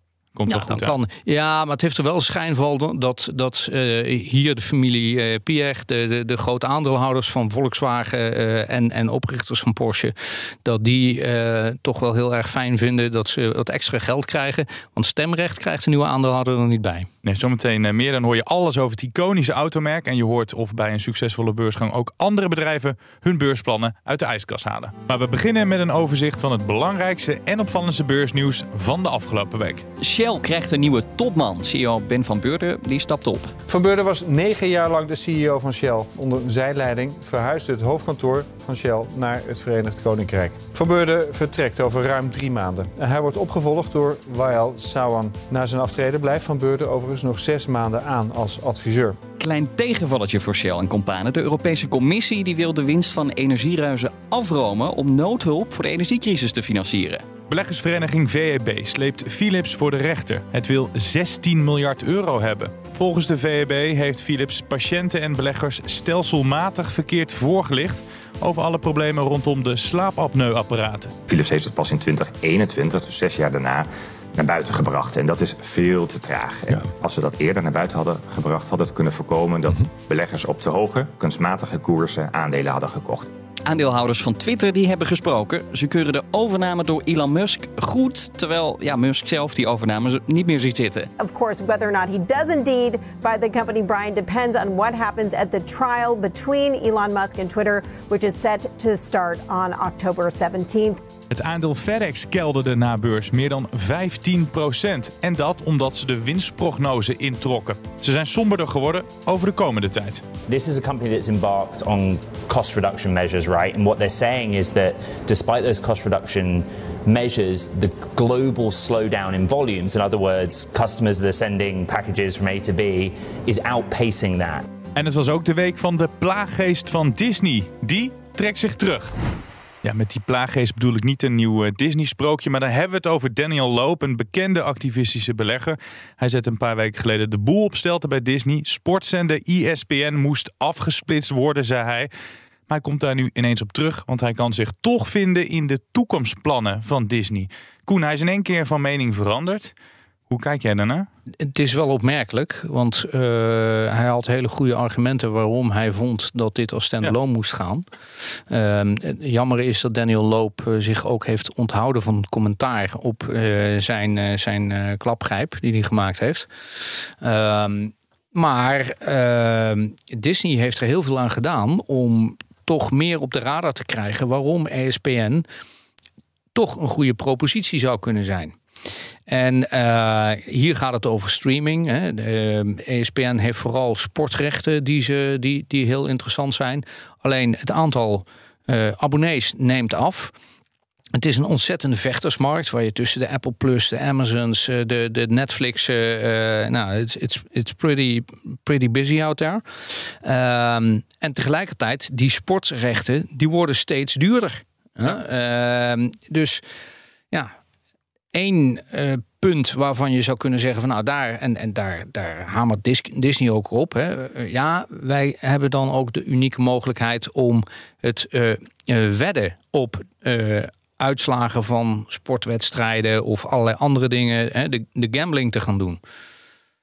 Komt ja, goed kan. Ja, maar het heeft er wel schijn van dat, dat uh, hier de familie uh, Pierre, de, de, de, grote aandeelhouders van Volkswagen uh, en, en oprichters van Porsche, dat die toch wel heel erg fijn vinden dat ze wat extra geld krijgen. Want stemrecht krijgt de nieuwe aandeelhouder er niet bij. Nee, zometeen meer. Dan hoor je alles over het iconische automerk. En je hoort of bij een succesvolle beursgang ook andere bedrijven hun beursplannen uit de ijskast halen. Maar we beginnen met een overzicht van het belangrijkste en opvallendste beursnieuws van de afgelopen week. Shell krijgt een nieuwe topman. CEO Ben van Beurden die stapt op. Van Beurden was negen jaar lang de CEO van Shell. Onder zijn leiding verhuisde het hoofdkantoor van Shell naar het Verenigd Koninkrijk. Van Beurden vertrekt over ruim drie maanden. En hij wordt opgevolgd door Wael Sawan. Na zijn aftreden blijft Van Beurden overigens nog zes maanden aan als adviseur. Klein tegenvalletje voor Shell en Companen. De Europese Commissie die wil de winst van energieruizen afromen om noodhulp voor de energiecrisis te financieren. Beleggersvereniging VEB sleept Philips voor de rechter. Het wil 16 miljard euro hebben. Volgens de VEB heeft Philips patiënten en beleggers stelselmatig verkeerd voorgelicht over alle problemen rondom de slaapapneuapparaten. Philips heeft het pas in 2021, dus zes jaar daarna, naar buiten gebracht. En dat is veel te traag. En als ze dat eerder naar buiten hadden gebracht, hadden het kunnen voorkomen dat beleggers op te hoge, kunstmatige koersen aandelen hadden gekocht. Aandeelhouders van Twitter die hebben gesproken. Ze keuren de overname door Elon Musk goed, terwijl ja, Musk zelf die overname niet meer ziet zitten. Of course, whether or not he does indeed buy the company, Brian, depends on what happens at the trial between Elon Musk and Twitter, which is set to start on October 17th. Het aandeel FedEx kelderde na beurs meer dan 15% En dat omdat ze de winstprognose introkken. Ze zijn somberder geworden over de komende tijd. This is a company that's embarked on cost reduction measures, right? And what they're saying is that despite those cost reduction measures, the global slowdown in volumes, in other words, customers that are sending packages from A to B, is outpacing that. En het was ook de week van de plaaggeest van Disney. Die trekt zich terug. Ja, met die plaaggeest bedoel ik niet een nieuw eh, Disney-sprookje, maar dan hebben we het over Daniel Loop, een bekende activistische belegger. Hij zette een paar weken geleden de boel op stelte bij Disney. Sportzender ESPN moest afgesplitst worden, zei hij. Maar hij komt daar nu ineens op terug, want hij kan zich toch vinden in de toekomstplannen van Disney. Koen, hij is in één keer van mening veranderd. Hoe kijk jij daarna? Het is wel opmerkelijk, want uh, hij had hele goede argumenten waarom hij vond dat dit als standalone ja. moest gaan. Uh, jammer is dat Daniel Loop uh, zich ook heeft onthouden van commentaar op uh, zijn, zijn klapgrijp die hij gemaakt heeft. Ehm, maar ehm, Disney heeft er heel veel aan gedaan om toch meer op de radar te krijgen waarom ESPN toch een goede propositie zou kunnen zijn. En uh, hier gaat het over streaming. Hè. De ESPN heeft vooral sportrechten die, ze, die, die heel interessant zijn. Alleen het aantal uh, abonnees neemt af. Het is een ontzettende vechtersmarkt waar je tussen de Apple Plus, de Amazons, de, de Netflix. Uh, nou, it's, it's, it's pretty, pretty busy out there. Um, en tegelijkertijd, die sportrechten die worden steeds duurder. Ja. Uh, dus ja, één uh, punt waarvan je zou kunnen zeggen van nou daar en, en daar, daar hamert Disney ook op. Hè. Ja, wij hebben dan ook de unieke mogelijkheid om het uh, wedden op uitslagen van sportwedstrijden of allerlei andere dingen, hè, de, de gambling te gaan doen.